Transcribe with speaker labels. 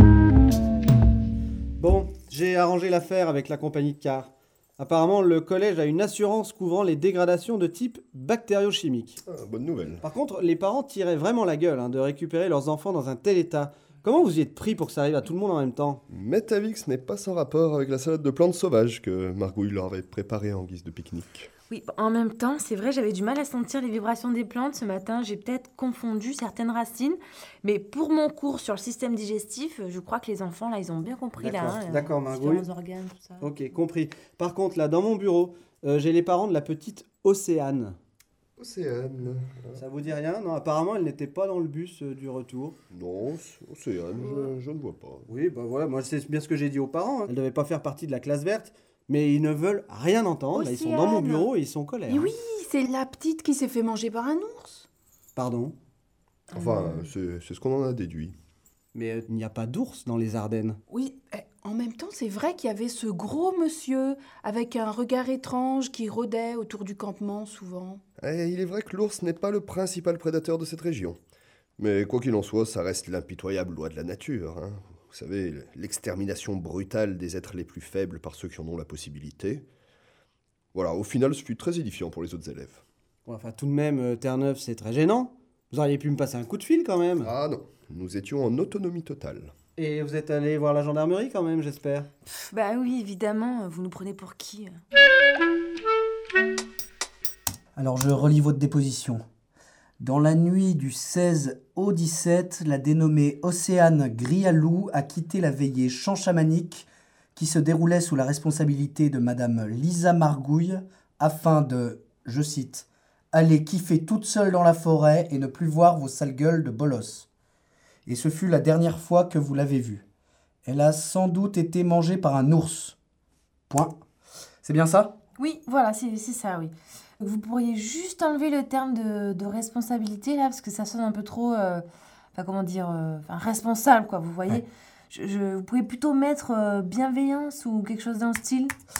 Speaker 1: Bon, j'ai arrangé l'affaire avec la compagnie de car. Apparemment, le collège a une assurance couvrant les dégradations de type bactériochimique.
Speaker 2: Ah, bonne nouvelle.
Speaker 1: Par contre, les parents tiraient vraiment la gueule hein, de récupérer leurs enfants dans un tel état. Comment vous y êtes pris pour que ça arrive à tout le monde en même temps
Speaker 2: Metavix n'est pas sans rapport avec la salade de plantes sauvages que Margouille leur avait préparée en guise de pique-nique.
Speaker 3: Oui, en même temps, c'est vrai, j'avais du mal à sentir les vibrations des plantes ce matin. J'ai peut-être confondu certaines racines. Mais pour mon cours sur le système digestif, je crois que les enfants, là, ils ont bien compris. là,
Speaker 1: D'accord,
Speaker 3: hein,
Speaker 1: d'accord,
Speaker 3: les
Speaker 1: Margot.
Speaker 3: différents organes, tout ça.
Speaker 1: Ok, compris. Par contre, là, dans mon bureau, euh, j'ai les parents de la petite Océane.
Speaker 2: Océane.
Speaker 1: Ça vous dit rien Non, apparemment, elle n'était pas dans le bus euh, du retour.
Speaker 2: Non, c'est Océane, je, je ne vois pas.
Speaker 1: Oui, bah voilà, moi c'est bien ce que j'ai dit aux parents. Hein. Elles devaient pas faire partie de la classe verte, mais ils ne veulent rien entendre. Là, ils sont dans mon
Speaker 4: Océane.
Speaker 1: bureau et ils sont en colère.
Speaker 4: Mais oui, c'est la petite qui s'est fait manger par un ours.
Speaker 1: Pardon.
Speaker 2: Enfin, c'est c'est ce qu'on en a déduit.
Speaker 1: Mais euh, il n'y a pas d'ours dans les Ardennes.
Speaker 4: Oui, eh, en même temps, c'est vrai qu'il y avait ce gros monsieur avec un regard étrange qui rôdait autour du campement souvent.
Speaker 2: Eh, il est vrai que l'ours n'est pas le principal prédateur de cette région. Mais quoi qu'il en soit, ça reste l'impitoyable loi de la nature. hein. Vous savez, l'extermination brutale des êtres les plus faibles par ceux qui en ont la possibilité. Voilà, au final, ce fut très édifiant pour les autres élèves.
Speaker 1: Bon, enfin, tout de même, euh, Terre-Neuve, c'est très gênant. Vous auriez pu me passer un coup de fil quand même.
Speaker 2: Ah non, nous étions en autonomie totale.
Speaker 1: Et vous êtes allé voir la gendarmerie quand même, j'espère.
Speaker 3: Pff, Bah oui, évidemment, vous nous prenez pour qui euh
Speaker 5: Alors je relis votre déposition. Dans la nuit du 16 au 17, la dénommée Océane Grialou a quitté la veillée champ chamanique qui se déroulait sous la responsabilité de Madame Lisa Margouille afin de, je cite, aller kiffer toute seule dans la forêt et ne plus voir vos sales gueules de bolos. Et ce fut la dernière fois que vous l'avez vue. Elle a sans doute été mangée par un ours. Point. C'est bien ça
Speaker 3: Oui, voilà, c'est c'est ça, oui. Vous pourriez juste enlever le terme de, de responsabilité, là, parce que ça sonne un peu trop, euh, enfin, comment dire, euh, enfin, responsable, quoi, vous voyez.
Speaker 5: Ouais.
Speaker 3: Je, je- vous pouvez plutôt mettre euh, bienveillance ou quelque chose dans le style.